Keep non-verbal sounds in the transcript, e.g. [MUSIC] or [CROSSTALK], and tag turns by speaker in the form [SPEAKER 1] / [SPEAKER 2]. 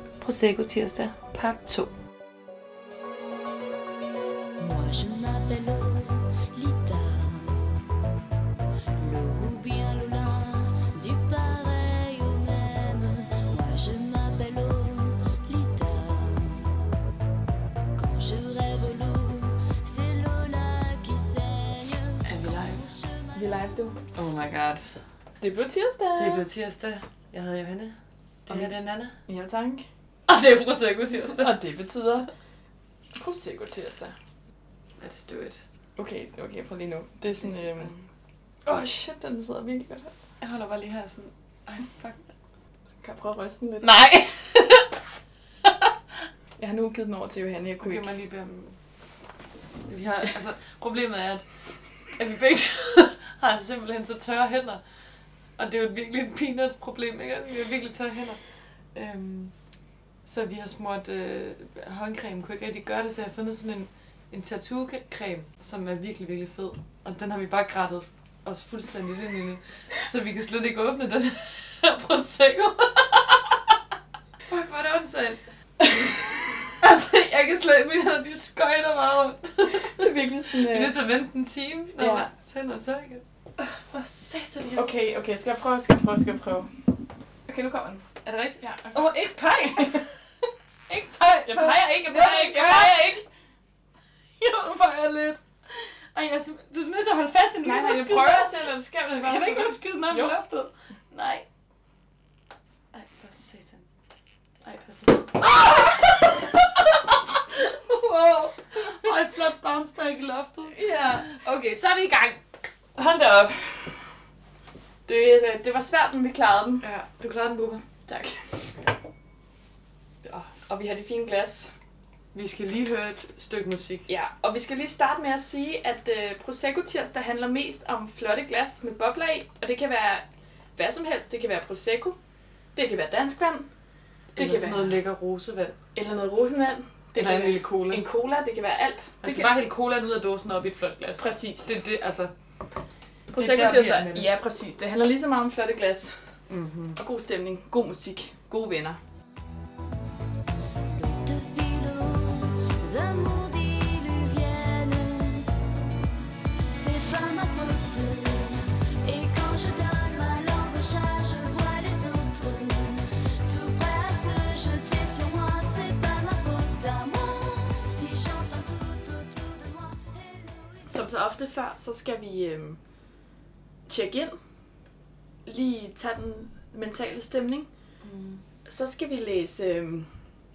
[SPEAKER 1] Prosecco tirsdag, part 2.
[SPEAKER 2] Moi je m'appelle Lita, le ou bien Lola, du pareil au même. Moi je m'appelle Lita, quand je rêve l'eau, c'est Lola qui saigne.
[SPEAKER 1] Er vi live?
[SPEAKER 3] Vi er live, du.
[SPEAKER 1] Oh my god.
[SPEAKER 3] Det blev tirsdag.
[SPEAKER 1] Det er blevet tirsdag. Jeg hedder Johanne. Og
[SPEAKER 3] Det-
[SPEAKER 1] her er Nana.
[SPEAKER 3] Ja, tak.
[SPEAKER 1] Og det er Prosecco tirsdag.
[SPEAKER 3] Og det betyder Prosecco tirsdag.
[SPEAKER 1] Let's do it.
[SPEAKER 3] Okay, okay, prøv lige nu. Det er sådan, øhm... Åh, oh, shit, den sidder virkelig godt her.
[SPEAKER 1] Jeg holder bare lige her sådan... Ej, fuck.
[SPEAKER 3] Kan jeg prøve at ryste den lidt?
[SPEAKER 1] Nej!
[SPEAKER 3] Jeg har nu givet den over til Johanne, jeg kunne
[SPEAKER 1] Okay,
[SPEAKER 3] ikke.
[SPEAKER 1] man lige bede om... Vi har, altså, problemet er, at, at vi begge [LAUGHS] har simpelthen så tørre hænder. Og det er jo et virkelig et peanuts problem, ikke? Vi har virkelig tørre hænder. Øhm, så vi har smurt øh, håndcreme, kunne ikke rigtig gøre det, så jeg har fundet sådan en, en tattoo-creme, som er virkelig, virkelig fed. Og den har vi bare grættet os fuldstændig ind i nu, så vi kan slet ikke åbne den her prosecco. Fuck, hvor er det åndssvagt. altså, jeg kan slet ikke, mine hænder, de skøjter bare rundt.
[SPEAKER 3] Det er virkelig sådan...
[SPEAKER 1] Vi er
[SPEAKER 3] Øh...
[SPEAKER 1] nødt til at vente en time, når
[SPEAKER 3] Ja.
[SPEAKER 1] ja. tænder og tør igen. For satan, jeg...
[SPEAKER 3] Okay, okay, skal jeg prøve, skal jeg prøve, skal jeg prøve. Okay, nu kommer den.
[SPEAKER 1] Er det rigtigt?
[SPEAKER 3] Ja, okay.
[SPEAKER 1] Åh, oh, ikke pej! ikke pej!
[SPEAKER 3] [LAUGHS] Jeg peger ikke, jeg peger ikke, jeg peger ikke.
[SPEAKER 1] [LAUGHS] Jo, nu peger lidt. Ej, jeg er simp- du er nødt til at holde fast i den.
[SPEAKER 3] Nej,
[SPEAKER 1] Du kan
[SPEAKER 3] nej,
[SPEAKER 1] ikke bare
[SPEAKER 3] jeg
[SPEAKER 1] skyde
[SPEAKER 3] prøver at se, hvad der sker. men
[SPEAKER 1] den.
[SPEAKER 3] det er
[SPEAKER 1] Du
[SPEAKER 3] bare
[SPEAKER 1] kan da ikke bare
[SPEAKER 3] sådan-
[SPEAKER 1] skyde den op i
[SPEAKER 3] Jo.
[SPEAKER 1] loftet. Nej. Ej, for satan. Ej, pas nu. wow. Ej, flot bounce back i loftet.
[SPEAKER 3] Ja.
[SPEAKER 1] Okay, så er vi i gang.
[SPEAKER 3] Hold da op. Det, øh, det var svært, men vi klarede den.
[SPEAKER 1] Ja, du klarede den, Bubba.
[SPEAKER 3] Tak. Og, og vi har de fine glas.
[SPEAKER 1] Vi skal lige høre et stykke musik.
[SPEAKER 3] Ja, og vi skal lige starte med at sige, at øh, Prosecco Tirsdag handler mest om flotte glas med bobler i, og det kan være hvad som helst. Det kan være Prosecco, det kan være dansk vand,
[SPEAKER 1] Det Eller
[SPEAKER 3] kan
[SPEAKER 1] sådan
[SPEAKER 3] være-
[SPEAKER 1] noget lækker rosevand.
[SPEAKER 3] eller noget rosenvand. Det
[SPEAKER 1] Eller
[SPEAKER 3] kan
[SPEAKER 1] en lille cola.
[SPEAKER 3] være en cola, det kan være alt.
[SPEAKER 1] Man
[SPEAKER 3] Det
[SPEAKER 1] skal
[SPEAKER 3] kan...
[SPEAKER 1] bare hælde colaen ud af dåsen op i et flot glas.
[SPEAKER 3] Præcis.
[SPEAKER 1] Det er det, altså.
[SPEAKER 3] Prosecco
[SPEAKER 1] der, vi er med
[SPEAKER 3] Tirsdag.
[SPEAKER 1] det.
[SPEAKER 3] Ja, præcis. Det handler lige så meget om flotte glas
[SPEAKER 1] Mm-hmm.
[SPEAKER 3] og god stemning, god musik, gode venner.
[SPEAKER 2] L'eau de filo, amours diluviennes, c'est pas ma faute. Et quand je donne ma langue au chat, je vois les autres. Tout prêt à se jeter sur moi, c'est pas ma faute à moi. Si j'entends tout autour de moi,
[SPEAKER 3] Som så ofte før, så skal vi øhm, tjekke ind, lige tage den mentale stemning.
[SPEAKER 1] Mm.
[SPEAKER 3] Så skal vi læse øhm,